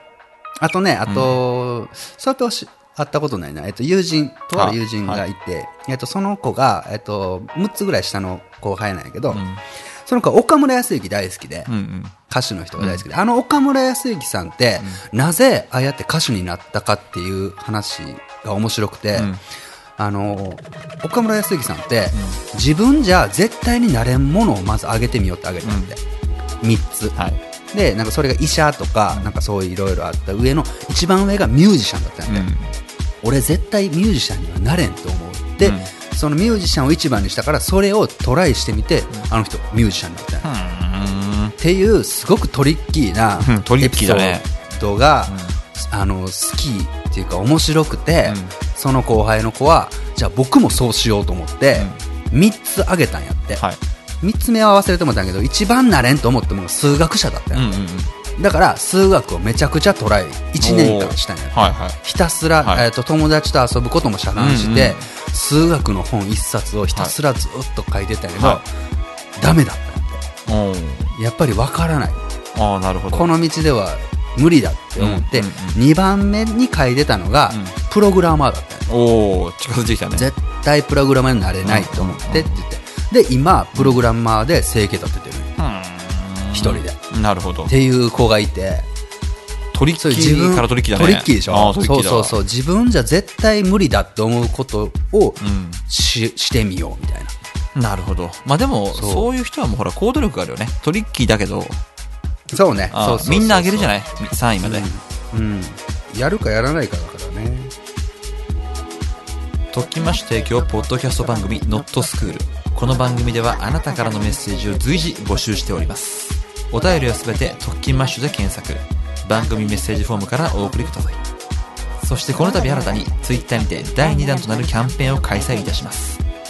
あとね、あと、それとし会ったことないな。えっと、友人、とある友人がいて、えっと、その子が、えっと、6つぐらい下の後輩なんやけど、その子は岡村康之大好きで、うんうん。歌手の人が大好きで、あの岡村康之さんって、なぜああやって歌手になったかっていう話が面白くて、んあの、岡村康之さんって、自分じゃ絶対になれんものをまず上げてみようって上げたんで、3つ。はい。で、なんかそれが医者とか、なんかそういういろいろあった上の、一番上がミュージシャンだったんで、うん。俺絶対ミュージシャンにはなれんと思うって、うんそのミュージシャンを一番にしたから、それをトライしてみて、あの人ミュージシャンになった。んやうん。っていうすごくトリッキーなうん。トリッキーだね。エピソードが、あの好きっていうか面白くて、うん。その後輩の子はじゃあ僕もそうしようと思って、3つあげたんやって、はい。3つ目は忘れてもったんやけど一番なれんと思っても数学者だったんや、うんうんうん。だから数学をめちゃくちゃトライ1年間したんやはいはい。ひたすら、はい。えー、と友達と遊ぶことも遮断して、うんうん数学の本1冊をひたすらずっと書いてたんやけど、はダメだった。ん。やってやっぱり分からない。ああ、なるほど。この道では無理だって思って、うんうん2番目に書いてたのが、うん。プログラマーだったおお近づいてきたね。絶対プログラマーになれないと思ってって言って。で今プログラマーで生計立ててる。うん。一人で。なるほど。っ。ていう子がいてトリッキー。からトリッキーだね。トリッキーでしょ？そうそうそう。自分じゃ絶対無理だって思うことをうん。ししてみようみたいな。なるほど。まあでも、そう。いう人はもうほら、行動力があるよね。トリッキーだけど、そうね。そうみんなあげるじゃない ?3 位まで。うん、うん。やるかやらないかだからね。特勤マッシュ提供ポッドキャスト番組 Not School この番組ではあなたからのメッセージを随時募集しております。お便りはすべて特勤マッシュで検索番組メッセージフォームからお送りください。そしてこの度新たに Twitter にて第2弾となるキャンペーンを開催いたします。